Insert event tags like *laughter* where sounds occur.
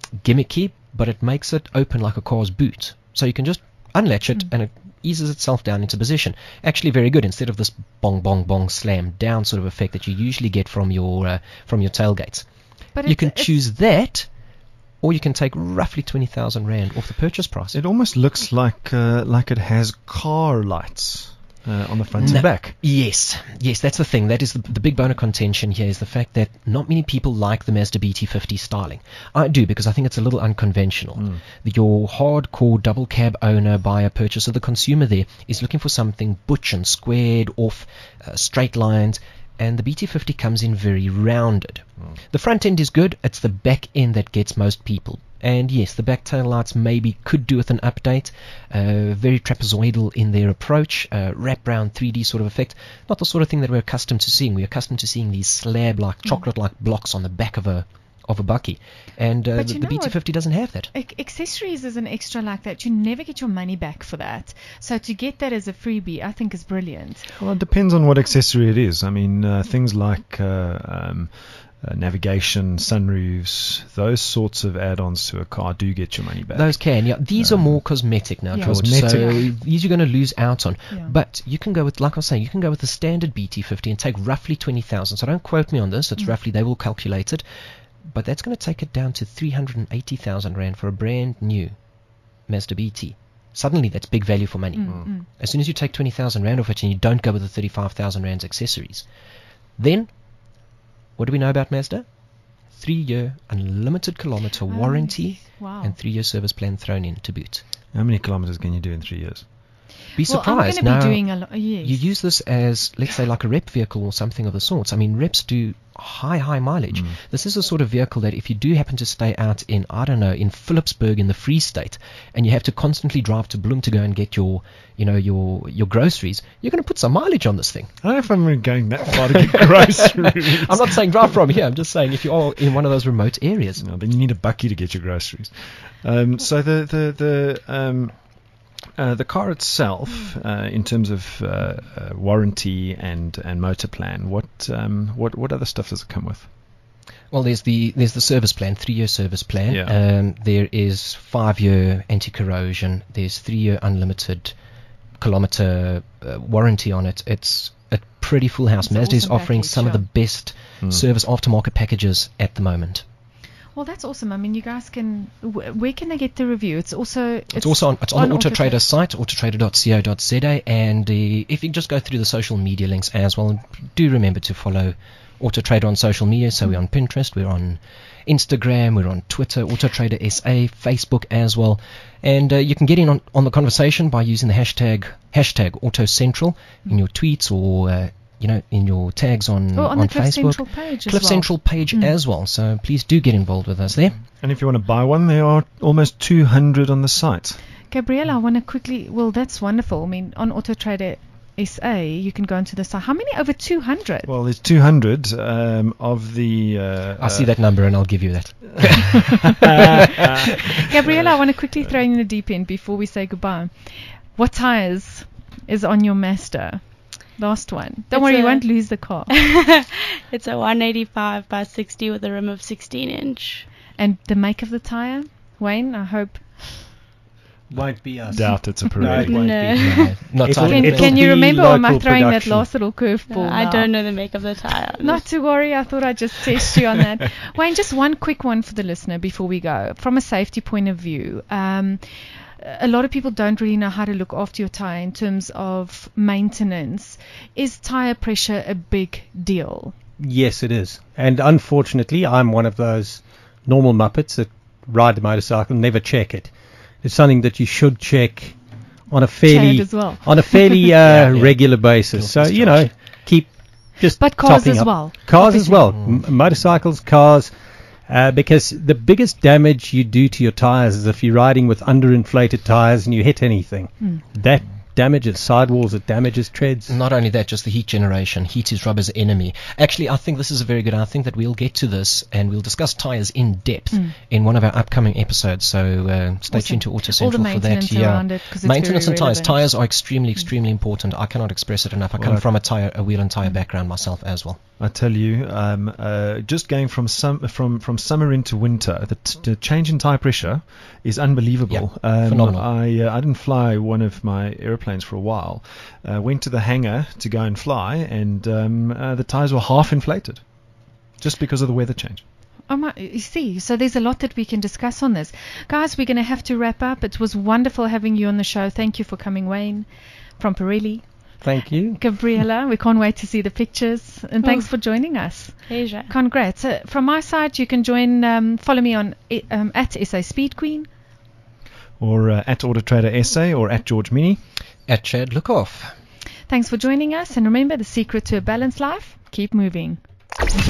gimmicky, but it makes it open like a car's boot. So you can just unlatch it and it eases itself down into position. Actually, very good instead of this bong bong bong slam down sort of effect that you usually get from your uh, from your tailgates. But You can choose that, or you can take roughly twenty thousand rand off the purchase price. It almost looks like uh, like it has car lights uh, on the front No. and back. Yes, yes, that's the thing. That is the, the big bone of contention here is the fact that not many people like the Mazda BT50 styling. I do because I think it's a little unconventional. Your hardcore double cab owner, buyer, purchaser, the consumer there is looking for something butch and squared off, uh, straight lines, and the BT50 comes in very rounded. The front end is good. It's the back end that gets most people. And yes, the back tail lights maybe could do with an update. Uh, very trapezoidal in their approach, uh, wrap round 3D sort of effect. Not the sort of thing that we're accustomed to seeing. We're accustomed to seeing these slab-like, chocolate-like blocks on the back of a of a bakkie, and uh, the, the know? BT50 doesn't have that. Accessories is an extra like that. You never get your money back for that. So to get that as a freebie, I think is brilliant. Well, it depends on what accessory it is. I mean, uh, things like uh, um, uh, navigation, sunroofs, those sorts of add-ons to a car do get your money back. Those can, yeah. These are more cosmetic now, Yeah. George. Cosmetic. So these you're going to lose out on. Yeah. But you can go with, like I was saying, you can go with the standard BT50 and take roughly 20,000. So don't quote me on this. It's roughly, they will calculate it. But that's going to take it down to 380,000 Rand for a brand new Mazda BT. Suddenly, that's big value for money. Mm, As soon as you take 20,000 Rand off it and you don't go with the 35,000 Rand's accessories, then what do we know about Mazda? Three year unlimited kilometer warranty Wow. and three year service plan thrown in to boot. How many kilometers can you do in three years? Be well, I'm surprised. going to now, be doing a lot. Yes. you use this as, let's say, like a rep vehicle or something of the sorts. I mean, reps do high, high mileage. Mm. This is a sort of vehicle that if you do happen to stay out in, I don't know, in Philipsburg in the Free State, and you have to constantly drive to Bloem to go and get your, you know, your your groceries, you're going to put some mileage on this thing. I don't know if I'm going that far to get *laughs* groceries. I'm not saying drive from here. I'm just saying if you are in one of those remote areas. No, then you need a bakkie to get your groceries. Um, so the the the um, uh, the car itself, uh, in terms of uh, uh, warranty and and motor plan, what um, what what other stuff does it come with? Well, there's the there's the service plan, three year service plan. Yeah. Um, there is five year anti corrosion. There's three year unlimited kilometer uh, warranty on it. It's a pretty full house. It's an Mazda is awesome offering package, some of the best Hmm. service aftermarket packages at the moment. Well, that's awesome. I mean, you guys can. Where can they get the review? It's also. It's, also on, it's on, the Auto Autotrader. Trader site, autotrader.co.za, and uh, if you just go through the social media links as well, do remember to follow Auto Trader on social media. So we're on Pinterest, we're on Instagram, we're on Twitter, Auto Trader SA, Facebook as well, and uh, you can get in on, on the conversation by using the hashtag hashtag Auto Central in your tweets or uh, you know in your tags on Oh, on, on the Cliff Facebook. Central page as Cliff well. Central page Mm. as well. So please do get involved with us there. And if you want to buy one, there are almost 200 on the site. Gabriella, I want to quickly. Well, that's wonderful. I mean, on Auto Trader SA, you can go into the site. How many? Over 200. Well, there's 200 um, of the. Uh, I see that number and I'll give you that. *laughs* *laughs* Gabriella, I want to quickly throw in the deep end before we say goodbye. What tires is on your Master? Last one. Don't It's worry, you won't lose the car. *laughs* it's a 185 by 60 with a rim of 16 inch. and the make of the tire, Wayne. I hope. Won't be us. Doubt it's a No, it Pirelli. No. No, not It'll- Can, it'll can you remember, or am I local throwing that last little curveball? I don't know the make of the tire. *laughs* Not to worry. I thought I'd just test you on that. *laughs* Wayne, just one quick one for the listener before we go. From a safety point of view, um, a lot of people don't really know how to look after your tire in terms of maintenance. Is tire pressure a big deal? Yes, it is. And unfortunately, I'm one of those normal muppets that ride the motorcycle and never check it. It's something that you should check on a fairly as well. on a fairly *laughs* uh, Yeah, yeah. regular basis. So you know, keep just But cars as up. well, Cars as obviously. well. M- motorcycles, cars. Uh, because the biggest damage you do to your tires is if you're riding with underinflated tires and you hit anything. Hmm. That damages sidewalls, it damages treads. Not only that, just the heat generation. Heat is rubber's enemy. Actually, I think this is a very good. I think that we'll get to this and we'll discuss tires in depth in one of our upcoming episodes. So uh, stay Awesome. tuned to Auto All Central the for that. maintenance around it, 'cause it's maintenance and tires. relevant. Tires are extremely, extremely important. I cannot express it enough. I come Well, I- from a tire, a wheel and tire background myself as well. I tell you, um, uh, just going from sum, from from summer into winter, the, t- the change in tire pressure is unbelievable. Yeah, um, phenomenal. I uh, I didn't fly one of my airplanes for a while. Uh, went to the hangar to go and fly, and um, uh, the tires were half inflated, just because of the weather change. Oh my, you see, so there's a lot that we can discuss on this. Guys, we're going to have to wrap up. It was wonderful having you on the show. Thank you for coming, Wayne, from Pirelli. Thank you. Gabriella, we can't wait to see the pictures. And thanks Oh. for joining us. Pleasure. Congrats. Uh, from my side, you can join, um, follow me on um, at SA Speed Queen. Or uh, at Auto Trader SA or at George Mienie. At Chad Lookoff. Thanks for joining us. And remember the secret to a balanced life? Keep moving.